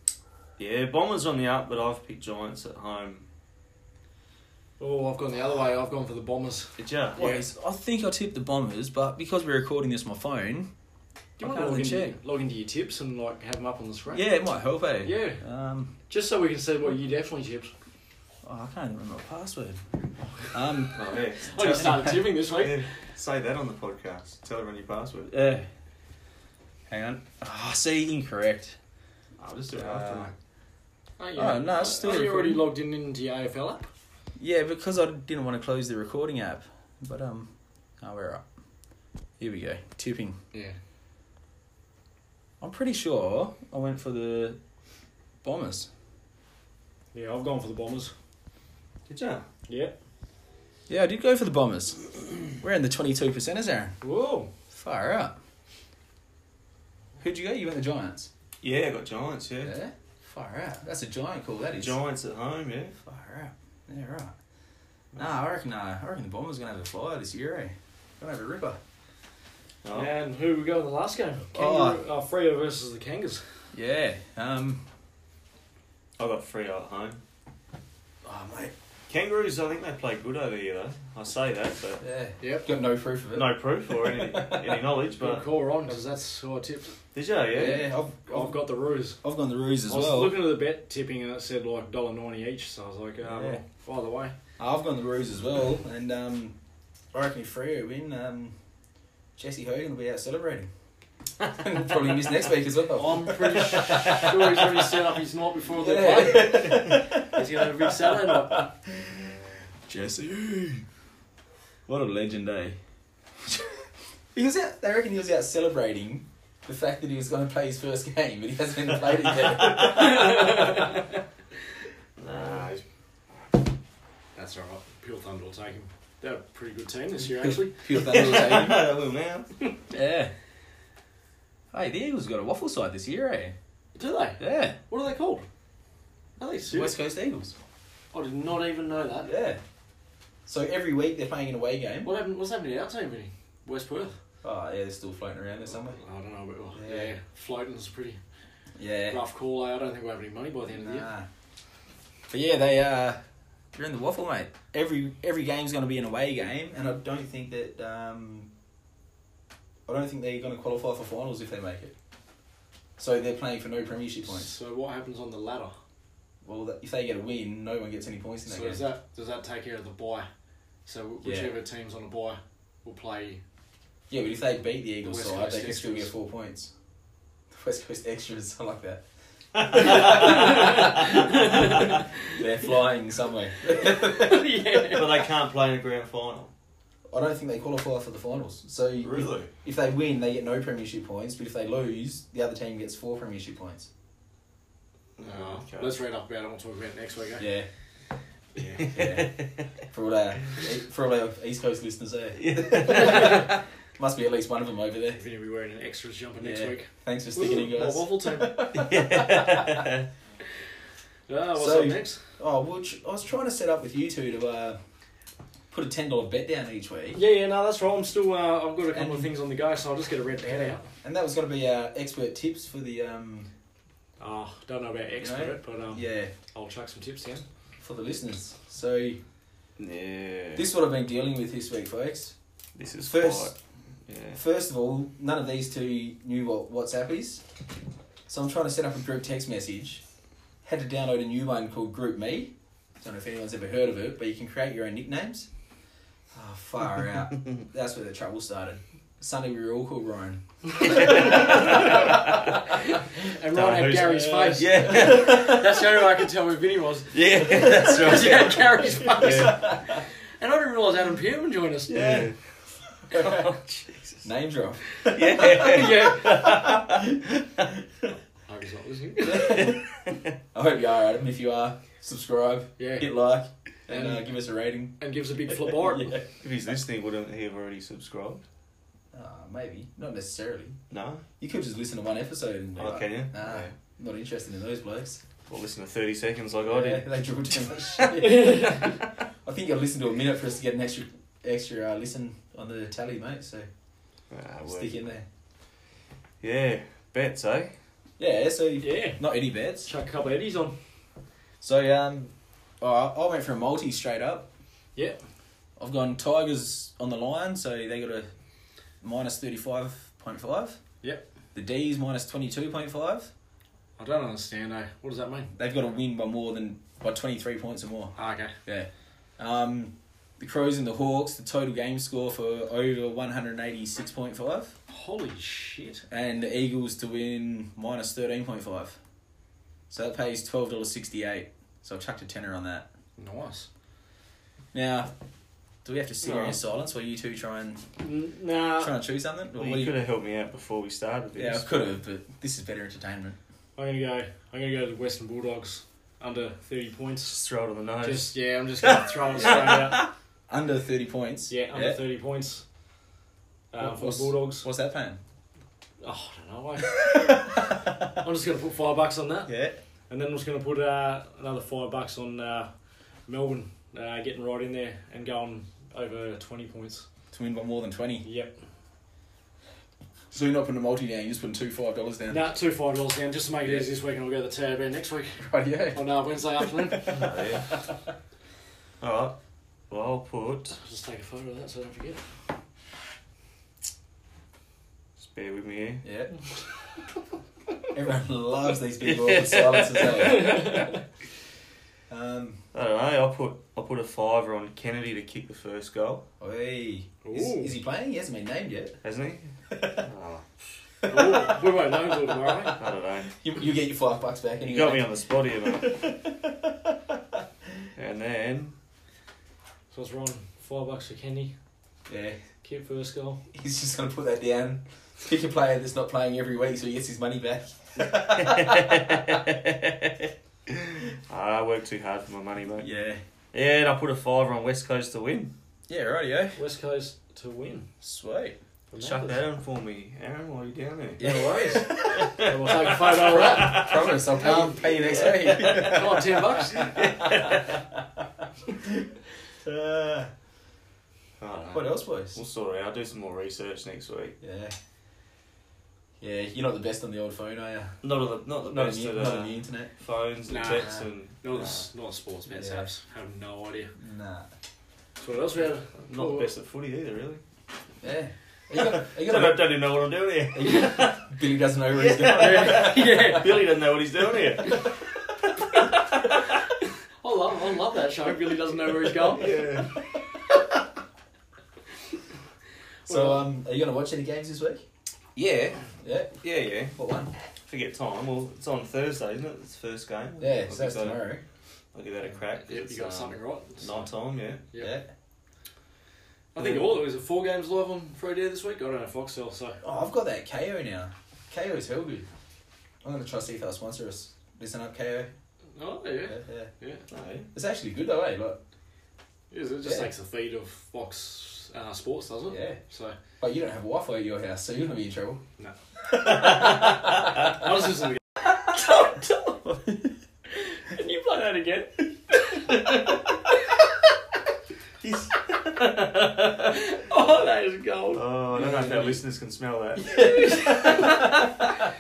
Yeah, Bombers on the up, but I've picked Giants at home. Oh, I've gone the other way. I've gone for the Bombers. Did ya? Yeah. Boys, I think I tipped the Bombers, but because we're recording this on my phone, Do you I can want to log, already in, log into your tips and like have them up on the screen? yeah, it might help, eh? Yeah. Um, Just so we can see what you definitely tipped. oh, I can't remember my password. Um, Oh, yeah. I just started tipping this week. Yeah, Say that on the podcast. Tell everyone your password. uh, hang on. Oh, see, incorrect. I'll just do it Uh, after. mate. Aren't you? Oh, no, it's still Aren't you already recording. logged in into your AFL app? Yeah, because I didn't want to close the recording app, but um, oh, we're up. Here we go. Tipping. Yeah. I'm pretty sure I went for the Bombers. Yeah, I've gone for the Bombers. Did ya? Yeah. Yeah, I did go for the Bombers. We're in the 22 percenters, Aaron. Whoa. Far out. Who'd you go? You went the Giants. Yeah, I got Giants. Yeah. Yeah. Far out. That's a giant call. That is. Giants at home. Yeah. Far out. Yeah, right. Nah, I reckon. Uh, I reckon the Bombers gonna have a flyer this year. Eh? Gonna have a ripper. Oh. And who we got in the last game? Oh. Kangaroo, uh, Freo versus the Kangas. Yeah. Um. I got three at home. Oh mate. Kangaroos. I think they play good over here though. I say that, but Yeah. Yep. Got no proof of it. no proof or any any knowledge. But But call Ron because that's who I tipped. did ya? Yeah. Yeah. I've, I've I've, got the ruse. I've gone the ruse as I was well. looking at the bet tipping and it said like dollar ninety each, so I was like, um, Yeah. by the way, I've gone the ruse as well, and um, I reckon if Freo win, um, Jesse Hogan will be out celebrating. Probably miss next week as well. I'm pretty sure he's already set up his night before the Yeah. play. He's gonna have a big Saturday night. Jesse, what a legend, eh? he was out. They reckon he was out celebrating the fact that he was going to play his first game, but he hasn't even played it yet. Nah, it's That's all right. Pure Thunder will take him. They're a pretty good team this year, actually. Pure thunder will take him. a little now. Yeah. Hey, the Eagles got a waffle side this year, eh? Do they? Yeah. What are they called? Are they serious? West Coast Eagles. I did not even know that. Yeah. So every week they're playing an away game. What happened? What's happening to our team, Vinny? West Perth. Oh yeah, they're still floating around there somewhere. I don't know, but well, yeah. Yeah. floating is a pretty Yeah. rough call. eh? I don't think we'll have any money by the end of the year. But yeah, they uh You're in the waffle, mate. Every every game's going to be an away game, and I don't think that um, I don't think they're going to qualify for finals if they make it. So they're playing for no premiership points. So what happens on the ladder? Well, that, if they get a win, no one gets any points in that So game. does that does that take care of the bye? So wh- Yeah. whichever team's on a bye will play. yeah, but if they beat the Eagles West side, Coast they can still get extras. four points. West Coast extras, I like that. They're flying somewhere. but they can't play in a grand final. I don't think they qualify for the finals. So you- Really? if they win, they get no premiership points. But if they lose, the other team gets four premiership points. Uh, Okay. Let's read up about it. We'll talk about it next week. Eh? Yeah, Yeah. yeah. for all our for all our East Coast listeners, there must be at least one of them over there. If you'll be wearing an extras jumper next Yeah. week. Thanks for sticking in, Woo, guys. My waffle team. Ah, what's So- up next? Oh, well, tr- I was trying to set up with you two to uh, put a ten dollar bet down each week, Yeah, yeah, no, that's right. I'm still. Uh, I've got a couple And- of things on the go, so I'll just get a red pad out. and that was going to be uh, expert tips for the um, Oh, don't know about expert, No. but um, yeah I'll chuck some tips down. for the listeners. So yeah. this is what I've been dealing with this week, folks. This is First- quite- Yeah. First of all, none of these two knew what WhatsApp is. So I'm trying to set up a group text message. Had to download a new one called Group Me. Don't know if anyone's ever heard of it, but you can create your own nicknames. Oh, far out. That's where the trouble started. Sunday we were all called Ryan. And Don't right know had who's- Gary's face. Yeah. That's the only way I could tell where Vinny was. yeah. That's Because right. he had Gary's face. Yeah. And I didn't realise Adam Pearman joined us. Yeah. Oh, Jesus. Name drop. Yeah. yeah. I was not listening. I hope you are, Adam. If you are, subscribe, Yeah. hit like, and uh, give us a rating. And gives a big flip bar. Yeah. If he's listening, wouldn't he have already subscribed? Uh, maybe. Not necessarily. No. You could just listen to one episode and be Oh, like, can you? Nah, Yeah. not interested in those blokes. Well, listen to 30 seconds like I Yeah, did. they dribble too much shit. I think I listened to a minute for us to get an extra extra uh, listen on the tally, mate. So Ah, stick well. in there. Yeah. Bets, eh? Yeah. So Yeah. not any bets. Chuck a couple of eddies on. So um, alright, I went for a multi straight up. Yeah. I've gone Tigers on the line, so they got a minus thirty five point five. Yep. The D's minus twenty two point five. I don't understand, eh? What does that mean? They've got to win by more than by twenty three points or more. Ah, okay. Yeah. Um, the Crows and the Hawks, the total game score for over one hundred eighty six point five. Holy shit. and the Eagles to win minus thirteen point five. So that pays twelve dollars sixty eight. So I've chucked a tenner on that. Nice. Now, do we have to sit here No. in silence while you two try and Nah. try and choose something? Or Well, what do you you- could have helped me out before we started yeah, I this. could have, but this is better entertainment. I'm gonna go. I'm gonna go to the Western Bulldogs under 30 points. Just throw it on the nose. Just yeah, I'm just gonna throw it straight out. Under thirty points. Yeah, under 30 points. Um, What- for the what's- Bulldogs. What's that paying? Oh, I don't know. eh? I'm just gonna put five bucks on that. Yeah. And then I'm just going to put uh, another five bucks on uh, Melbourne uh, getting right in there and going over 20 points. To win by more than twenty. Yep. So you're not putting a multi down. You're just putting two five dollars down. Nah, two five dollars down just to make it easy this week, and we'll go to the tab in next week Right, yeah. on uh, Wednesday afternoon. Oh, yeah. All right. Well, I'll put. just take a photo of that so I don't forget. Just bear with me here. Yeah. Everyone loves these big awkward silences. eh? um. I don't know. I'll put. I'll put a fiver on Kennedy to kick the first goal. Oi. Ooh. Is, is he playing? He hasn't been named yet. Hasn't he? Oh, Ooh, we won't know until tomorrow. mate. I don't know. You, you get your five bucks back. You got me on the spot here, mate. and then So it's Ron, five bucks for Kenny. Yeah, Keep first goal. he's just gonna put that down. Pick a player that's not playing every week, so he gets his money back. Ah, I worked too hard for my money, mate. Yeah, Yeah. and I put a fiver on West Coast to win. Yeah. Rightio. West Coast to win. Sweet. Chuck that in for me, Aaron. While you're down there. Yeah. No worries. Yeah, we'll take a photo of that. Promise. I'll pay, you, Um, pay you next week. Come on, ten bucks. I don't know. what else, We'll boys? sort it out. I'll do some more research next week. Yeah. Yeah, you're not the best on the old phone, are you? Not on the not the Not, best on, of the, uh, not on the the internet. phones and Nah. texts and Not, Nah. s- not sports bets Yeah. apps. have no idea. Nah. So what else we had? not Cool. the best at footy either. Really, Yeah. Eh. Are you gonna, are you don't, know- gonna, don't even know what I'm doing here. are you, Billy doesn't know where he's going. yeah. yeah. Billy doesn't know what he's doing here. I love, I love that show. Billy doesn't know where he's going. yeah. So, um, are you gonna watch any games this week? yeah, Yeah. yeah, yeah. What one? Forget time. Well, it's on Thursday, isn't it? It's the first game. Yeah, so that's I'll give that, a- tomorrow. I'll give that a crack. Yeah, It's, you got um, something right. Night time, yeah. Yeah. Yeah. I think all it was four games live on Friday this week. I don't know Foxtel, so Oh, I've got that KO now. KO is hell good. I'm gonna try to see if they'll sponsor us. Listen up, KO. oh yeah, Yeah, yeah. yeah. No. It's actually good though, eh? Like, It, is, it just Yeah. takes the feed of Fox uh, Sports, doesn't it? yeah. So But you don't have Wi-Fi at your house, so you're gonna be in trouble. I was just in the Can you play that again? oh, that is gold. Oh, I don't know if our listeners can smell that.